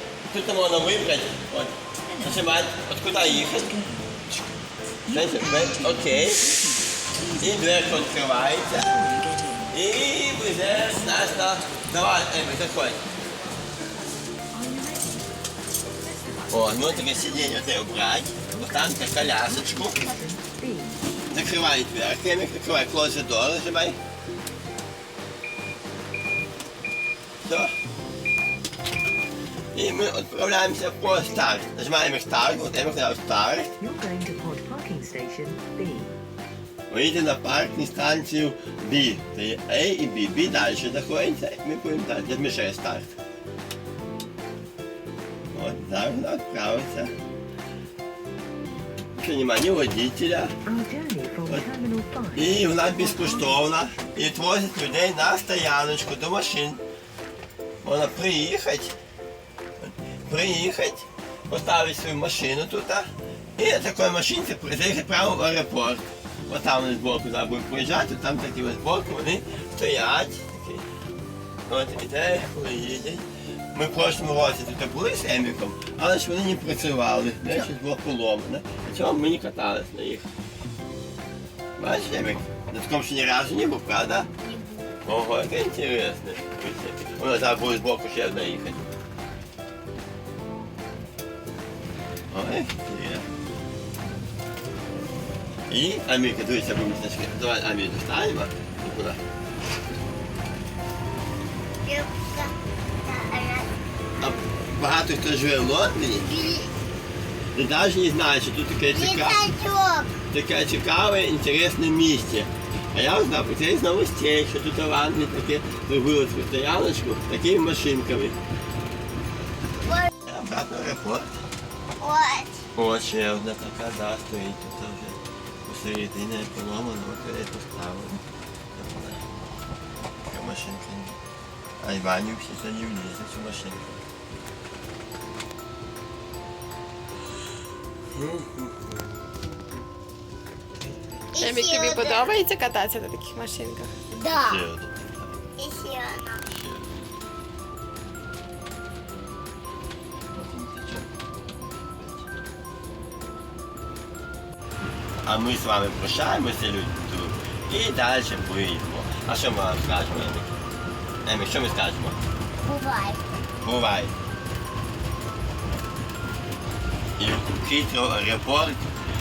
Тут можна вибрати. От. Нажимати, от куди їхати. Окей. І дверка відкривається. І везе нас на... Давай, Емі, заходь. О, ну таке сидіння треба брати. Останьте колясочку. Закривай дверки, Емік, закривай close door, нажимай. Все. І ми відправляємося по старт. Нажимаємо старт, от Емік нажав старт. B. Вийти на паркні станцію B. Це є A і B. B далі знаходиться, ми будемо далі. Я змішаю старт. Вона відправиться. Ні водителя. Our journey from What? Terminal 5 І вона безкоштовна. І відвозить людей на стояночку до машин. Можна приїхати, приїхати, поставити свою машину тут. І на такої машинці заїхати прямо в аеропорт. Ось там вони збоку зараз будуть приїжджати, там такі ось вони стоять. Такі. От іде, коли їдять. Ми в прошлому році тут були з Еміком, але ж вони не працювали, де щось було поломане. Цьому ми не катались на їх. Бачиш, Емік, на такому ще ні разу не був, правда? Ого, яке інтересне. Воно зараз буде збоку ще одна їхати. Ой. І Амірка, дивися, ви містечки. Давай Амір достанемо. І Куди? А багато хто живе в Лондоні, і навіть не знає, що тут таке цікаве. Таке цікаве, інтересне місце. А я знав про це з новостей, що тут в Англії таке зробили цю стояночку з такими машинками. Обратно аеропорт. Ось. Ще одна така, да, стоїть тут вже посередині поломана, от я поставили. Така машинка. А Іванів всі не влізе цю машинку. Емік, ще тобі одна. подобається кататися на таких машинках? Да. Ще одна. І ще одна. А ми з вами прощаємося, люди, і далі поїдемо. А що ми вам скажемо, Емік? Емік, що ми скажемо? Бувай. Бувай. хитро аеропорт